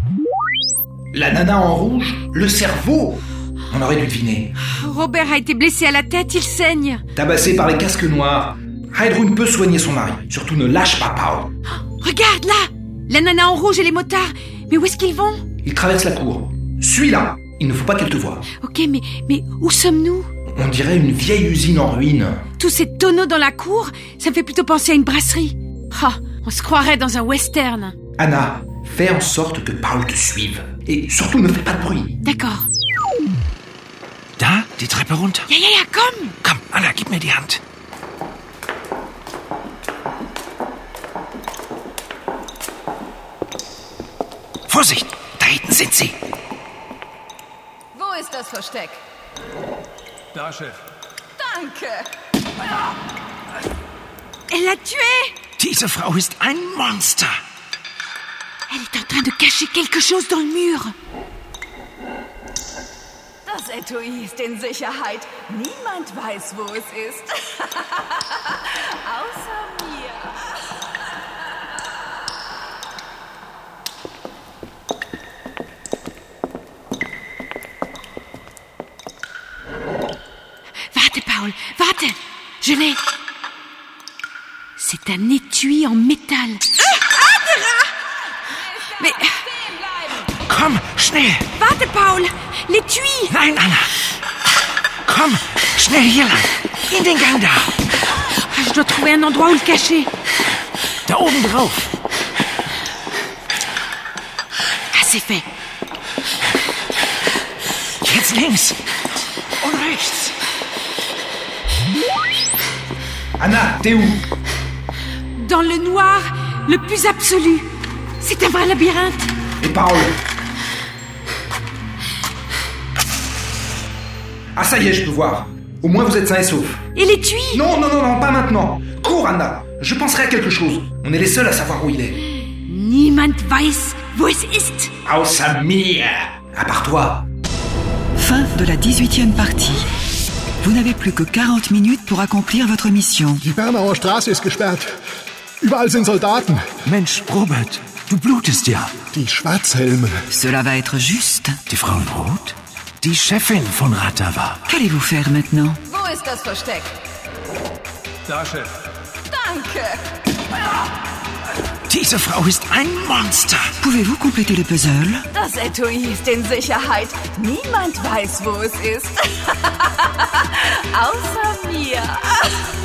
La nana en rouge Le cerveau On aurait dû deviner. Robert a été blessé à la tête, il saigne. Tabassé par les casques noirs, Heidrun peut soigner son mari. Surtout ne lâche pas Paul. Regarde là La nana en rouge et les motards. Mais où est-ce qu'ils vont Il traverse la cour. Suis-la Il ne faut pas qu'elle te voie. Ok, mais, mais où sommes-nous On dirait une vieille usine en ruine. Tous ces tonneaux dans la cour, ça me fait plutôt penser à une brasserie. Ah, on se croirait dans un western. Anna, fais en sorte que Paul te suive. Et surtout ne fais pas de bruit. D'accord. Da, die Treppe runter. Ja, ja, ja, komm Komm, Anna, gib mir die Hand. Vorsicht, da hinten sind sie. Wo ist das Versteck? Da, Chef. Danke. Elle l'a tué Diese Frau ist ein Monster. Elle est en train de cacher quelque chose dans le mur. Das Etui ist in Sicherheit. Niemand weiß, wo es ist. Außer mir. Warte, Paul, warte Je l'ai C'est un étui en métal. Mais Komm, schnell. warte, Paul L'étui Nein, Anna. Komm, schnell hier lang. In den Gang da. Ah, Je dois trouver un endroit où le cacher. Da oben drauf. Ah, c'est fait. Jetzt links. Und rechts. Anna, t'es où Dans le noir le plus absolu. C'est un vrai labyrinthe. Et Paul Ah ça y est, je peux voir. Au moins vous êtes sains et saufs. Et l'étui Non, non, non, non, pas maintenant. Cours, Anna. Je penserai à quelque chose. On est les seuls à savoir où il est. Niemand weiß, wo es ist. Oh, Samir À part toi. Fin de la 18e partie. Vous n'avez plus que 40 minutes pour accomplir votre mission. Die Bernauer Straße ist gesperrt. Überall sind Soldaten. Mensch, Robert, du blutest ja. Die Schwarzhelme. Cela va être juste. Die Frau in Rot? Die Chefin von Ratava. Qu'allez-vous faire maintenant Wo ist das Versteck? Da, Chef. Danke. Diese Frau ist ein Monster. Pouvez-vous compléter le puzzle Das Etui ist in Sicherheit. Niemand weiß, wo es ist. Außer mir.